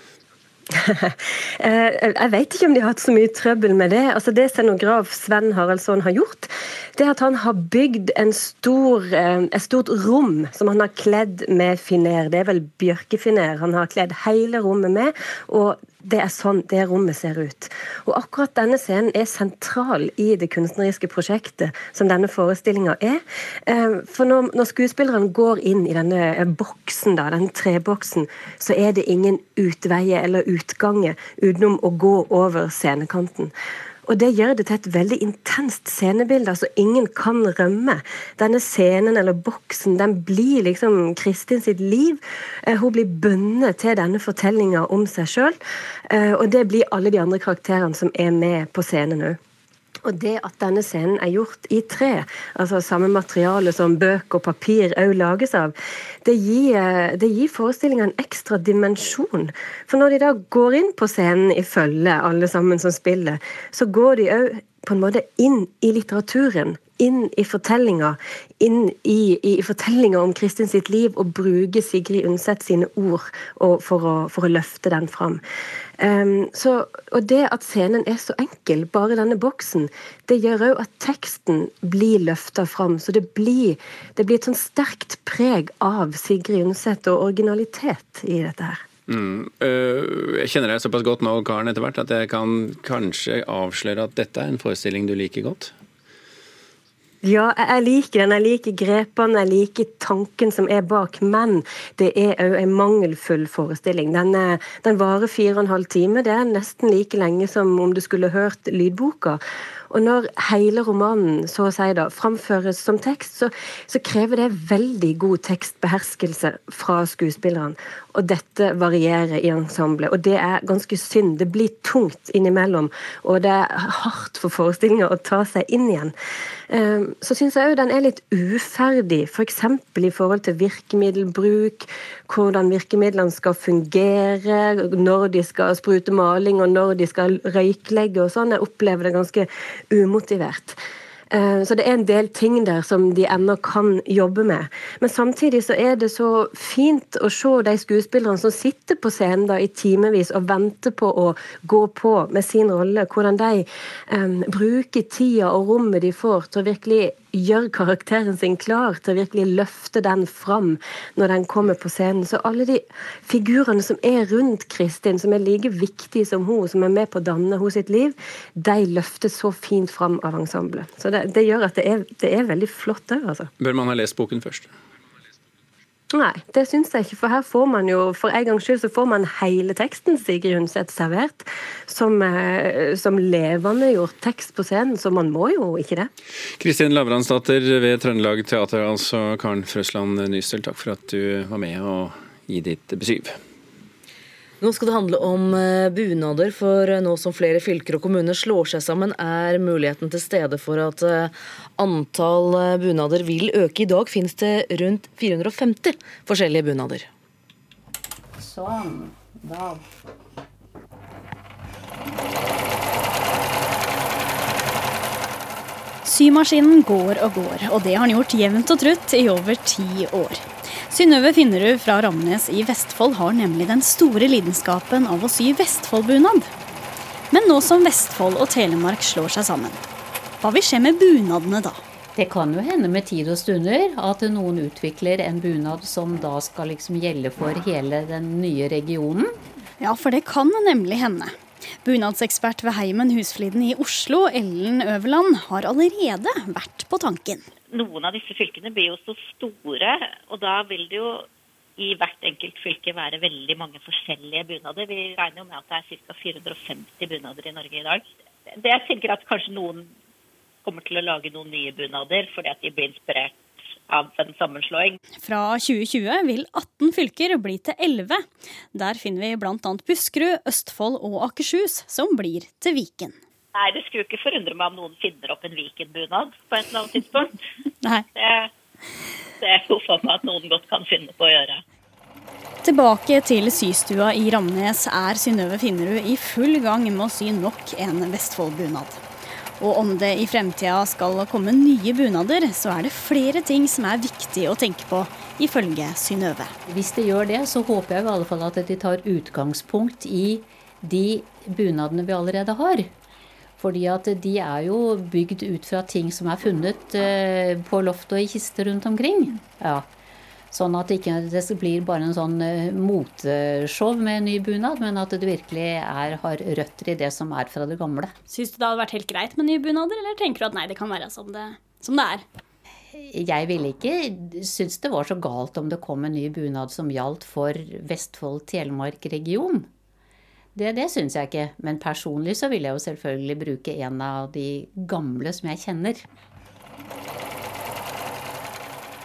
Eh, jeg vet ikke om de har hatt så mye trøbbel med det. Altså Det scenograf Sven Haraldsson har gjort, det er at han har bygd en stor, eh, et stort rom som han har kledd med finer. Det er vel bjørkefiner han har kledd hele rommet med. og det er sånn det rommet ser ut. Og akkurat denne scenen er sentral i det kunstneriske prosjektet som denne forestillinga er. Eh, for når, når skuespilleren går inn i denne eh, boksen, da, denne treboksen, så er det ingen utveier eller utganger utenom å gå over scenekanten. Og det gjør det til et veldig intenst scenebilde. altså Ingen kan rømme. Denne scenen eller boksen den blir liksom Kristin sitt liv. Eh, hun blir bundet til denne fortellinga om seg sjøl. Eh, og det blir alle de andre karakterene som er med på scenen òg. Og det at denne scenen er gjort i tre, altså samme materiale som bøker og papir òg lages av, det gir, det gir forestillinga en ekstra dimensjon. For når de da går inn på scenen i følge, alle sammen som spiller, så går de òg på en måte inn i litteraturen, inn i fortellinga, inn i, i fortellinga om Kristin sitt liv, og bruke Sigrid Undset sine ord for å, for, å, løfte den fram. Um, så, og det at scenen er så enkel, bare denne boksen, det gjør òg at teksten blir løfta fram. Så det blir, det blir et sånn sterkt preg av Sigrid Undset og originalitet i dette her. Mm. Uh, jeg kjenner deg såpass godt nå, Karen, etter hvert, at jeg kan kanskje avsløre at dette er en forestilling du liker godt? Ja, jeg liker den. Jeg liker grepene, jeg liker tanken som er bak. Men det er òg en mangelfull forestilling. Den, den varer fire og en halv time. Det er nesten like lenge som om du skulle hørt lydboka. Og når hele romanen så å si da, framføres som tekst, så, så krever det veldig god tekstbeherskelse fra skuespillerne. Og dette varierer i ensemblet, og det er ganske synd. Det blir tungt innimellom, og det er hardt for forestillinga å ta seg inn igjen. Ehm, så syns jeg òg den er litt uferdig, f.eks. For i forhold til virkemiddelbruk, hvordan virkemidlene skal fungere, når de skal sprute maling og når de skal røyklegge og sånn. Jeg opplever det ganske umotivert. Eh, så det er en del ting der som de ennå kan jobbe med. Men samtidig så er det så fint å se de skuespillerne som sitter på scenen da i timevis og venter på å gå på med sin rolle, hvordan de um, bruker tida og rommet de får til å virkelig gjør karakteren sin klar til å virkelig løfte den fram når den kommer på scenen. Så alle de figurene som er rundt Kristin, som er like viktige som hun, som er med på å danne henne sitt liv, de løftes så fint fram av ensemblet. Så det, det gjør at det er, det er veldig flott òg, altså. Bør man ha lest boken først? Nei, det syns jeg ikke. For her får man jo, for en gangs skyld så får man hele teksten Sigrid Undset servert. Som, eh, som levendegjort tekst på scenen, så man må jo ikke det. Kristin Lavransdatter ved Trøndelag Teater, altså Karen Frøsland Nystel, takk for at du var med og gi ditt besyv. Nå skal det handle om eh, bunader, for eh, nå som flere fylker og kommuner slår seg sammen, er muligheten til stede for at eh, antall bunader vil øke. I dag finnes det rundt 450 forskjellige bunader. Sånn. Da Symaskinen går og går, og det har den gjort jevnt og trutt i over ti år. Synnøve Finnerud fra Ramnes i Vestfold har nemlig den store lidenskapen av å sy Vestfoldbunad. Men nå som Vestfold og Telemark slår seg sammen, hva vil skje med bunadene da? Det kan jo hende med tid og stunder at noen utvikler en bunad som da skal liksom gjelde for hele den nye regionen. Ja, for det kan nemlig hende. Bunadsekspert ved Heimen Husfliden i Oslo, Ellen Øverland, har allerede vært på tanken noen av disse fylkene blir jo så store, og da vil det jo i hvert enkelt fylke være veldig mange forskjellige bunader. Vi regner jo med at det er ca. 450 bunader i Norge i dag. Det jeg tenker at kanskje noen kommer til å lage noen nye bunader fordi at de blir inspirert av en sammenslåing. Fra 2020 vil 18 fylker bli til 11. Der finner vi bl.a. Buskerud, Østfold og Akershus, som blir til Viken. Nei, det skulle ikke forundre meg om noen finner opp en Viken-bunad på et eller annet tidspunkt. Nei. Det, det er for meg at noen godt kan finne på å gjøre. Tilbake til systua i Ramnes er Synnøve Finnerud i full gang med å sy nok en Vestfold-bunad. Og om det i fremtida skal komme nye bunader, så er det flere ting som er viktig å tenke på, ifølge Synnøve. Hvis det gjør det, så håper jeg i alle fall at de tar utgangspunkt i de bunadene vi allerede har. Fordi at de er jo bygd ut fra ting som er funnet eh, på loft og i kister rundt omkring. Ja. Sånn at det ikke blir bare en sånn eh, moteshow med ny bunad, men at det virkelig er, har røtter i det som er fra det gamle. Syns du det hadde vært helt greit med nye bunader, eller tenker du at nei, det kan være som det, som det er? Jeg ville ikke synes det var så galt om det kom en ny bunad som gjaldt for Vestfold-Telemark-region. Det, det syns jeg ikke. Men personlig så vil jeg jo selvfølgelig bruke en av de gamle som jeg kjenner.